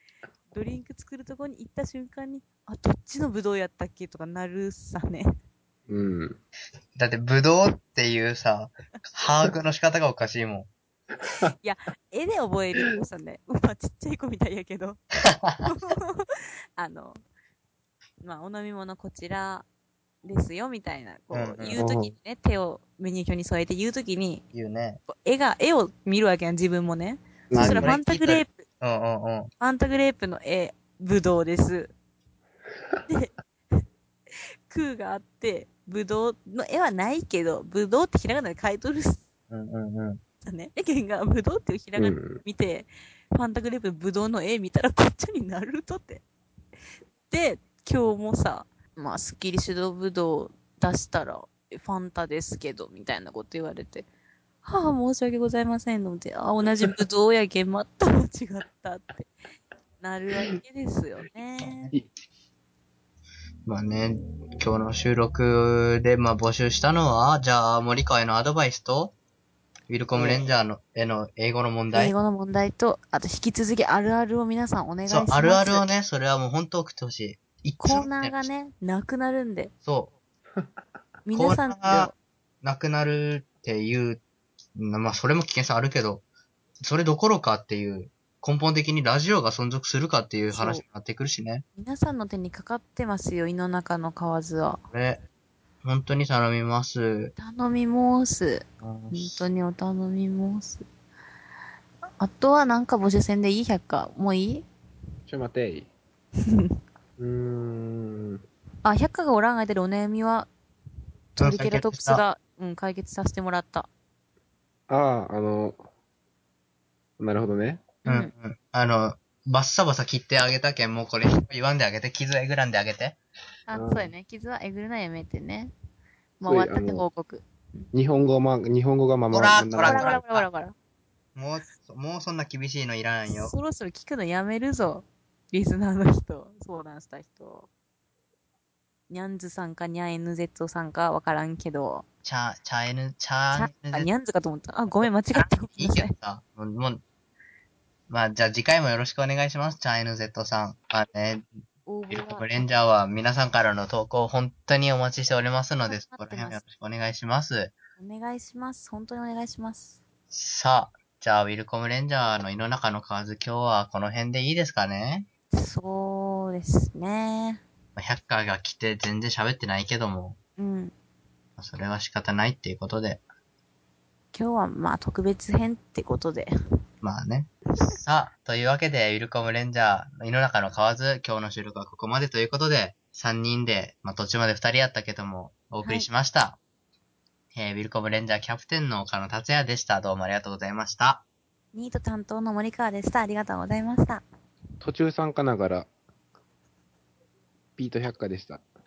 ドリンク作るとこに行った瞬間に、あ、どっちのブドウやったっけとかなるさね。うん。だって、ブドウっていうさ、把握の仕方がおかしいもん。絵で覚えるさね。 まあ、ちっちゃい子みたいやけど。 あの、まあ、お飲み物こちらですよ、みたいな。こうんう、うん言うときにね、手をメニュー表に添えて言うときに、言うね。こう絵が、絵を見るわけやん、自分もね。まそあしたらこフれァンタグレープ、フうんうんうん。ァンタグレープの絵、ぶどうです。で、 空があって、ぶどうの絵はないけど、ぶどうってひらがなで書いとるっすうんうんうん。ね。えけんが、ぶどうっていうひらうがなうん。見て、ファンタグレープブドウの絵見たらこっちになるとって。で、今日もさ、まあ、スッキリシュドブドウ出したら、えファンタですけど、みたいなこと言われて、はあ、申し訳ございませんので、あ、同じブドウやけん、全く違ったって、なるわけですよね。まあね、今日の収録で、まあ募集したのは、じゃあ、森川へのアドバイスと、ウィルコムレンジャーの、への英語の問英題。語の問題と、あと引き続きあるあるを皆さんお願いしそまうす。、あるあるを。ね、それはもう本当送ってほしい。いつコもーナーが。ね、なくなるんで、そ皆さんコーナーとが、う、なくなるっていう、まあそれも危険性あるけど、それどころかっていう、根本的にラジオが存続するかっていう話になってくるしね。皆さんの手にかかってますよ、胃の中の蛙は。これ、本当に頼みます。頼み申す。本当にお頼み申す。あとはなんか募集戦でいい百科もういいちょ、待 てい。うーん。あ、百科がおらん間でお悩みは、トリケラトプスが、うん、解決させてもらった。ああ、あの、なるほどね。うんうん。あの、バッサバサ切ってあげたけん、もうこれ言わんであげて、傷えぐらんであげて。あ、うんそうやね。傷はえぐるなやめてね。もうおい終わったってあの報告。日本語ま、日本語がまま、ほらまんほほあらのほ中らほらほらほら。もう、そもうそんな厳しいのいらないよ。そろそろ聞くのやめるぞ。リスナーの人、相談した人。ニャンズさんかニャン NZ さんかわからんけど。ちゃ、ちゃえぬ、ちちゃゃえあ、ぬニャンズかと思った。あ、ごめん、間違った。ごいめんいなけさいど。さ、もう、もうまあ、じゃあ次回もよろしくお願いします、チャイヌ Z さん。まあね、応ビル募コはムレンジャーは皆さんからの投稿を本当にお待ちしておりますので、そこら辺もよろしくお願いします。お願いします。本当にお願いします。さあ、じゃあ、ウィルコムレンジャーの井の中の蛙、今日はこの辺でいいですかねそうですね。まあ百科が来て全然喋ってないけども。うん。それは仕方ないっていうことで。今日はまあ特別編ってことで。まあね。さあ、というわけで、ウィルコムレンジャー、井の中の河津、今日の収録はここまでということで、3人で、まあ途中まで2人やったけども、お送りしました。えーウィルコムレンジャーキャプテンの岡野達也でした。どうもありがとうございました。ニート担当の森川でした。ありがとうございました。途中参加なが ら、ピート百科でした。